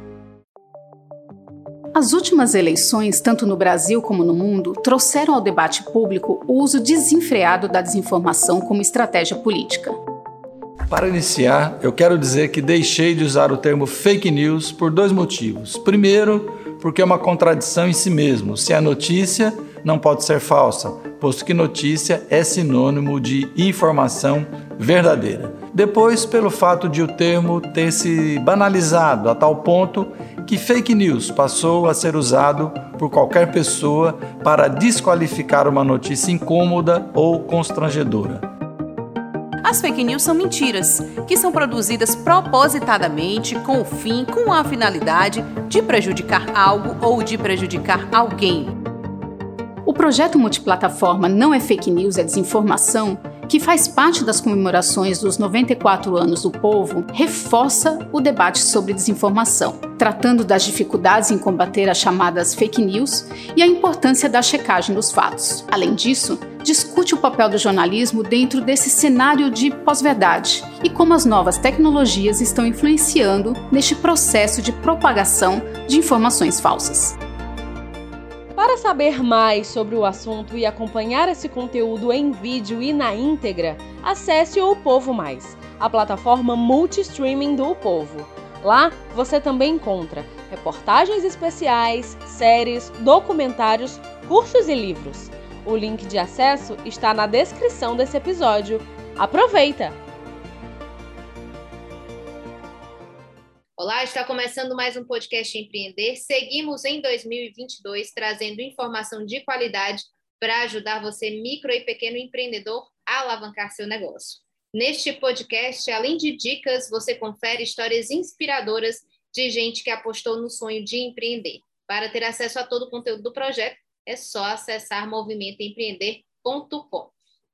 As últimas eleições, tanto no Brasil como no mundo, trouxeram ao debate público o uso desenfreado da desinformação como estratégia política. Para iniciar, eu quero dizer que deixei de usar o termo fake news por dois motivos. Primeiro, porque é uma contradição em si mesmo. Se a notícia não pode ser falsa, posto que notícia é sinônimo de informação verdadeira. Depois, pelo fato de o termo ter se banalizado a tal ponto que fake news passou a ser usado por qualquer pessoa para desqualificar uma notícia incômoda ou constrangedora. As fake news são mentiras, que são produzidas propositadamente com o fim, com a finalidade de prejudicar algo ou de prejudicar alguém. O projeto multiplataforma Não é Fake News, é Desinformação que faz parte das comemorações dos 94 anos do povo, reforça o debate sobre desinformação, tratando das dificuldades em combater as chamadas fake news e a importância da checagem dos fatos. Além disso, discute o papel do jornalismo dentro desse cenário de pós-verdade e como as novas tecnologias estão influenciando neste processo de propagação de informações falsas. Para saber mais sobre o assunto e acompanhar esse conteúdo em vídeo e na íntegra, acesse o Povo Mais, a plataforma multi-streaming do Povo. Lá você também encontra reportagens especiais, séries, documentários, cursos e livros. O link de acesso está na descrição desse episódio. Aproveita! Olá, está começando mais um podcast Empreender. Seguimos em 2022 trazendo informação de qualidade para ajudar você, micro e pequeno empreendedor, a alavancar seu negócio. Neste podcast, além de dicas, você confere histórias inspiradoras de gente que apostou no sonho de empreender. Para ter acesso a todo o conteúdo do projeto, é só acessar movimentoempreender.com.